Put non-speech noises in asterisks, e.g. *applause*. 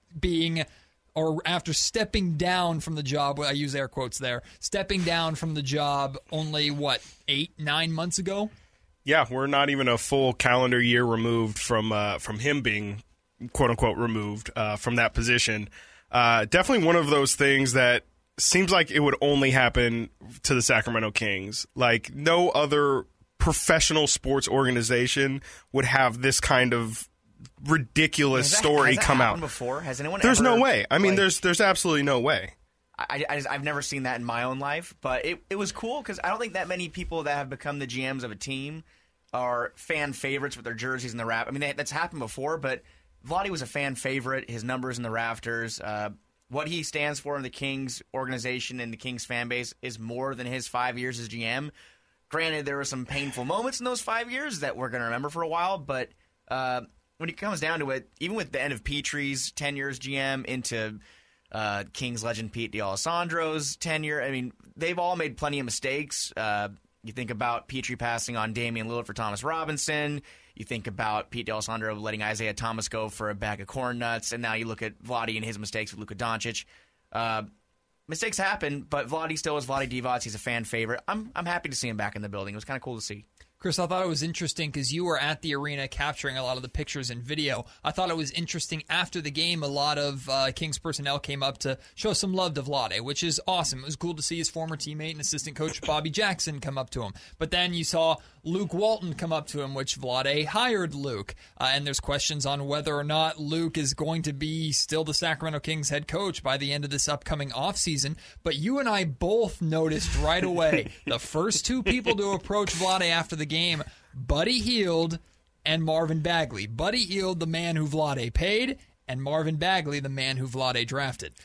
being or after stepping down from the job, I use air quotes there, stepping down from the job only what eight, nine months ago. Yeah, we're not even a full calendar year removed from uh, from him being quote unquote removed uh, from that position. Uh, definitely one of those things that seems like it would only happen to the Sacramento Kings. Like no other professional sports organization would have this kind of ridiculous that, story come out before. Has anyone? There's ever, no way. I mean, like, there's there's absolutely no way. I, I have never seen that in my own life, but it, it was cool because I don't think that many people that have become the GMs of a team are fan favorites with their jerseys in the wrap. I mean, they, that's happened before, but Vladi was a fan favorite. His numbers in the rafters, uh, what he stands for in the Kings organization and the Kings fan base is more than his five years as GM. Granted, there were some painful moments in those five years that we're going to remember for a while, but uh, when it comes down to it, even with the end of Petrie's tenure as GM into uh, Kings legend Pete D'Alessandro's tenure. I mean, they've all made plenty of mistakes. Uh, you think about Petrie passing on Damian Lillard for Thomas Robinson. You think about Pete D'Alessandro letting Isaiah Thomas go for a bag of corn nuts, and now you look at Vladi and his mistakes with Luka Doncic. Uh, mistakes happen, but Vladi still is Vladi Divac. He's a fan favorite. I'm I'm happy to see him back in the building. It was kind of cool to see. Chris, I thought it was interesting because you were at the arena capturing a lot of the pictures and video. I thought it was interesting after the game, a lot of uh, Kings personnel came up to show some love to Vlade, which is awesome. It was cool to see his former teammate and assistant coach Bobby Jackson come up to him. But then you saw Luke Walton come up to him, which Vlade hired Luke. Uh, and there's questions on whether or not Luke is going to be still the Sacramento Kings head coach by the end of this upcoming offseason. But you and I both noticed right away *laughs* the first two people to approach Vlade after the game, Buddy Hield and Marvin Bagley. Buddy Hield, the man who Vlade paid, and Marvin Bagley, the man who Vlade drafted.